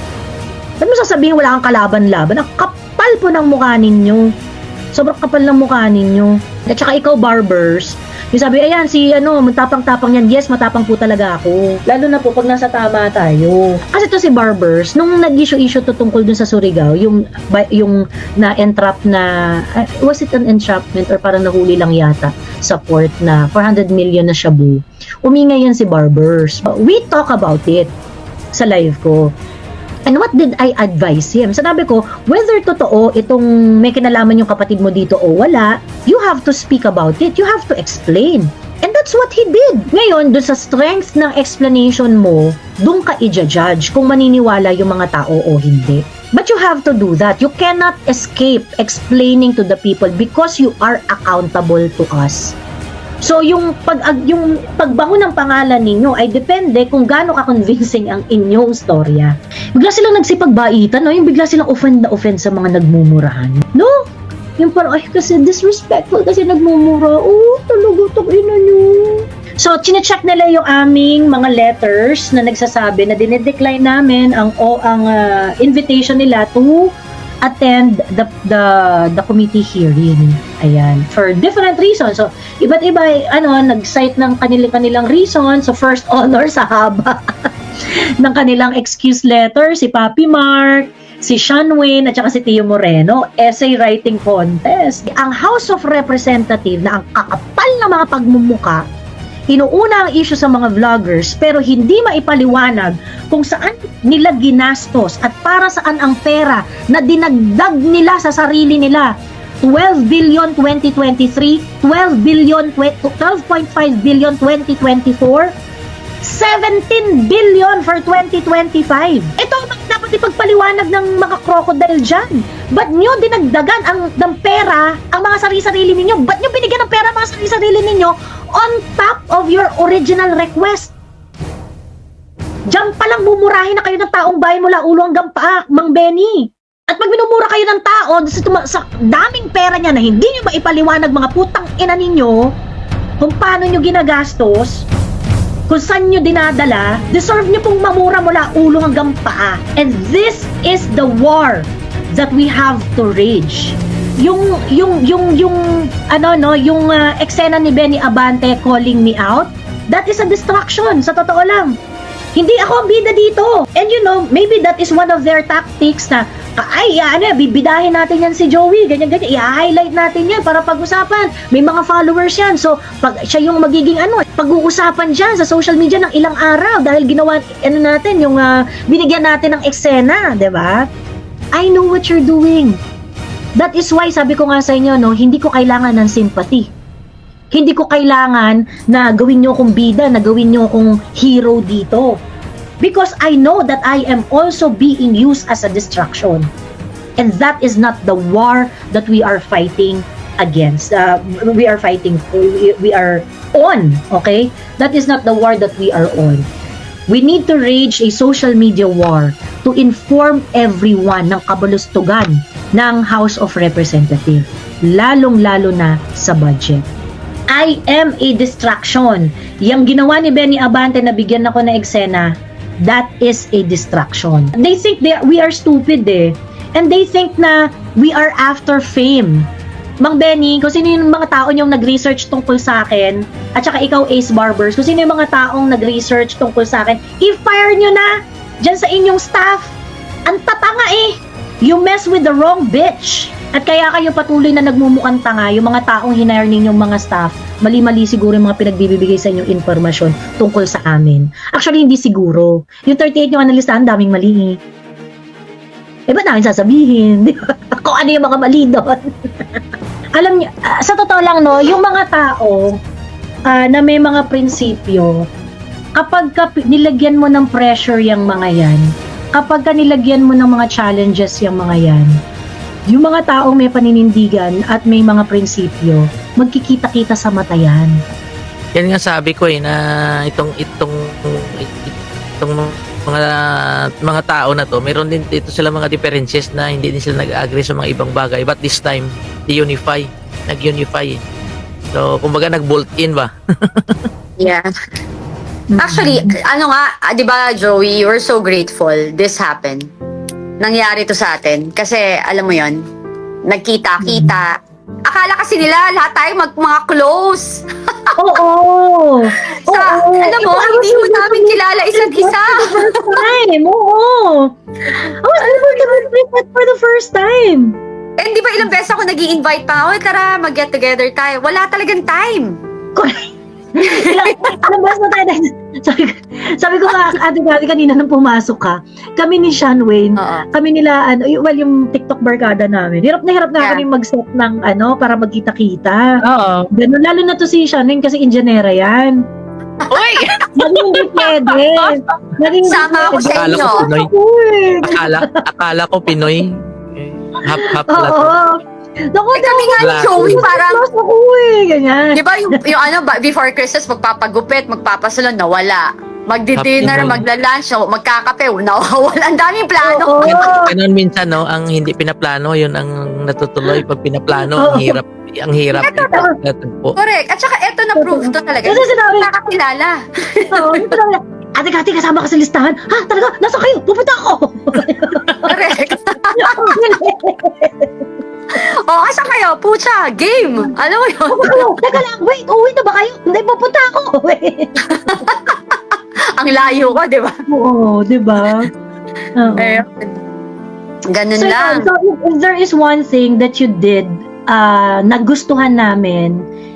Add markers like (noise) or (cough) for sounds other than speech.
Ba't mo sasabihin wala kang kalaban-laban? Ang kapal po ng mukha ninyo. Sobrang kapal ng mukha ninyo. At saka ikaw, barbers, yung sabi, ayan, si ano, matapang-tapang yan. Yes, matapang po talaga ako. Lalo na po pag nasa tama tayo. Kasi to si Barbers, nung nag-issue-issue to tungkol dun sa Surigao, yung, yung na-entrap na, uh, was it an entrapment or parang nahuli lang yata sa port na 400 million na shabu. Umingay yan si Barbers. We talk about it sa live ko. And what did I advise him? Sanabi ko, whether totoo itong may kinalaman yung kapatid mo dito o wala, you have to speak about it. You have to explain. And that's what he did. Ngayon, dun sa strength ng explanation mo, dun ka i-judge kung maniniwala yung mga tao o hindi. But you have to do that. You cannot escape explaining to the people because you are accountable to us. So yung pag ag- yung pagbango ng pangalan ninyo ay depende kung gaano ka convincing ang inyong storya. Bigla silang nagsipagbaitan, no? Yung bigla silang offend na offend sa mga nagmumurahan. No? Yung parang, ay, kasi disrespectful kasi nagmumura. Oh, talaga, ina nyo. So, chinecheck nila yung aming mga letters na nagsasabi na dinedecline namin ang o ang ah, invitation nila to attend the the the committee hearing. Ayan, for different reasons. So, iba't iba ano nag-cite ng kanilang kanilang reason. So, first honor sa haba (laughs) ng kanilang excuse letter si Papi Mark si Sean Wayne at saka si Tio Moreno, essay writing contest. Ang House of Representative na ang kakapal na mga pagmumuka, inuuna ang issue sa mga vloggers pero hindi maipaliwanag kung saan nila ginastos at para saan ang pera na dinagdag nila sa sarili nila. 12 billion 2023, 12 billion, 12.5 billion 2024, 17 billion for 2025. Ito ang dapat ipagpaliwanag ng mga crocodile dyan. Ba't nyo dinagdagan ang, ng pera ang mga sarili-sarili ninyo? Ba't nyo binigyan ng pera ang mga sarili-sarili ninyo on top of your original request? Diyan pa lang bumurahin na kayo ng taong bayan mula ulo hanggang paa, Mang Benny. At pag minumura kayo ng tao sa, sa daming pera niya na hindi nyo maipaliwanag mga putang ina ninyo kung paano nyo ginagastos, kung saan nyo dinadala, deserve nyo pong mamura mula ulo hanggang paa. And this is the war that we have to rage. Yung yung yung yung ano no, yung uh, eksena ni Benny Abante calling me out, that is a distraction sa totoo lang. Hindi ako ang bida dito. And you know, maybe that is one of their tactics na ay, ano, bibidahin natin yan si Joey, ganyan, ganyan, i-highlight natin yan para pag-usapan. May mga followers yan. So, pag siya yung magiging ano, pag-uusapan dyan sa social media ng ilang araw dahil ginawa, ano natin, yung ah, binigyan natin ng eksena, di ba? I know what you're doing. That is why sabi ko nga sa inyo, no, hindi ko kailangan ng sympathy. Hindi ko kailangan na gawin nyo akong bida, na gawin nyo akong hero dito. Because I know that I am also being used as a distraction. And that is not the war that we are fighting against. Uh, we are fighting, we, we are on, okay? That is not the war that we are on. We need to rage a social media war to inform everyone ng kabulustugan ng House of Representative, lalong-lalo na sa budget. I am a distraction. Yang ginawa ni Benny Abante na bigyan ako ng eksena, that is a distraction. They think they, we are stupid eh. And they think na we are after fame. Mang Benny, kung sino yung mga tao yung nag-research tungkol sa akin, at saka ikaw Ace Barbers, kung sino yung mga taong nag-research tungkol sa akin, i-fire nyo na dyan sa inyong staff. Ang tatanga eh. You mess with the wrong bitch. At kaya kayo patuloy na nagmumukhang tanga, yung mga taong hinire ninyong mga staff, mali-mali siguro yung mga pinagbibigay sa inyong informasyon tungkol sa amin. Actually, hindi siguro. Yung 38 yung analistahan, daming mali eh. Eh, ba't namin sasabihin? (laughs) Kung ano yung mga mali doon. (laughs) Alam niyo, ah, sa totoo lang no, yung mga tao ah, na may mga prinsipyo, kapag ka nilagyan mo ng pressure yung mga yan, kapag ka nilagyan mo ng mga challenges yung mga yan, yung mga taong may paninindigan at may mga prinsipyo, magkikita-kita sa mata yan. Yan nga sabi ko eh na itong itong itong mga mga tao na to, meron din dito sila mga differences na hindi din sila nag-agree sa mga ibang bagay but this time unify nag-unify eh. So, kumbaga nag-bolt in ba? (laughs) Yeah. Actually, ano nga, ah, 'di ba, Joey, we're so grateful this happened. Nangyari to sa atin kasi alam mo 'yon, nagkita-kita. Akala kasi nila lahat tayo mag mga close. (laughs) Oo! Sa, Oo. alam mo, Ito, hindi mo namin kilala isa't isa. time. Oo. To meet that for the first time. Eh, di ba ilang beses ako nag invite pa, oh, tara, mag-get together tayo. Wala talagang time. Ilang, (laughs) ilang beses na tayo sabi, ko- sabi ko nga, ate Gabi, kanina nung pumasok ka, kami ni Sean Wayne, Oo. kami nila, ano, well, yung TikTok barkada namin, hirap na hirap na Yeah. kami mag-set ng, ano, para magkita-kita. Oo. Ganun, lalo na to si Sean Wayne kasi ingenera yan. Oy! Naging hindi pwede. Naging Sama ako sa Akala ko inyo. Pinoy. Akala akala ko Pinoy. Eh, Hap hap Oo. Naku, Eh, kami nga ni. Joey, parang Mas ako eh, ganyan. Di ba yung, yung ano, ba- before Christmas, magpapagupit, magpapasalon, nawala. Magdi-dinner, magla-lunch, o magkakape, nawawala. Ang daming plano. Oo. Ganun minsan no, ang hindi pinaplano, yun ang natutuloy pag pinaplano, ang Oo. hirap ang hirap itatagpo. Correct. At saka eto na proof to talaga. Kasi sinabi, Nakakilala. oo, ito Ate Kati, kasama ka sa listahan? Ha? Talaga? Nasa kayo? Pupunta ako! Correct. (laughs) o, asa kayo? Pucha, game. Alam mo yun? Kayo? Teka lang, wait, uwi na ba kayo? Hindi, pupunta ako! (laughs) Ang layo ko, di ba? Oo, di ba? Oo. Eh, Ganun So, lang. so if, if there is one thing that you did uh, nagustuhan namin,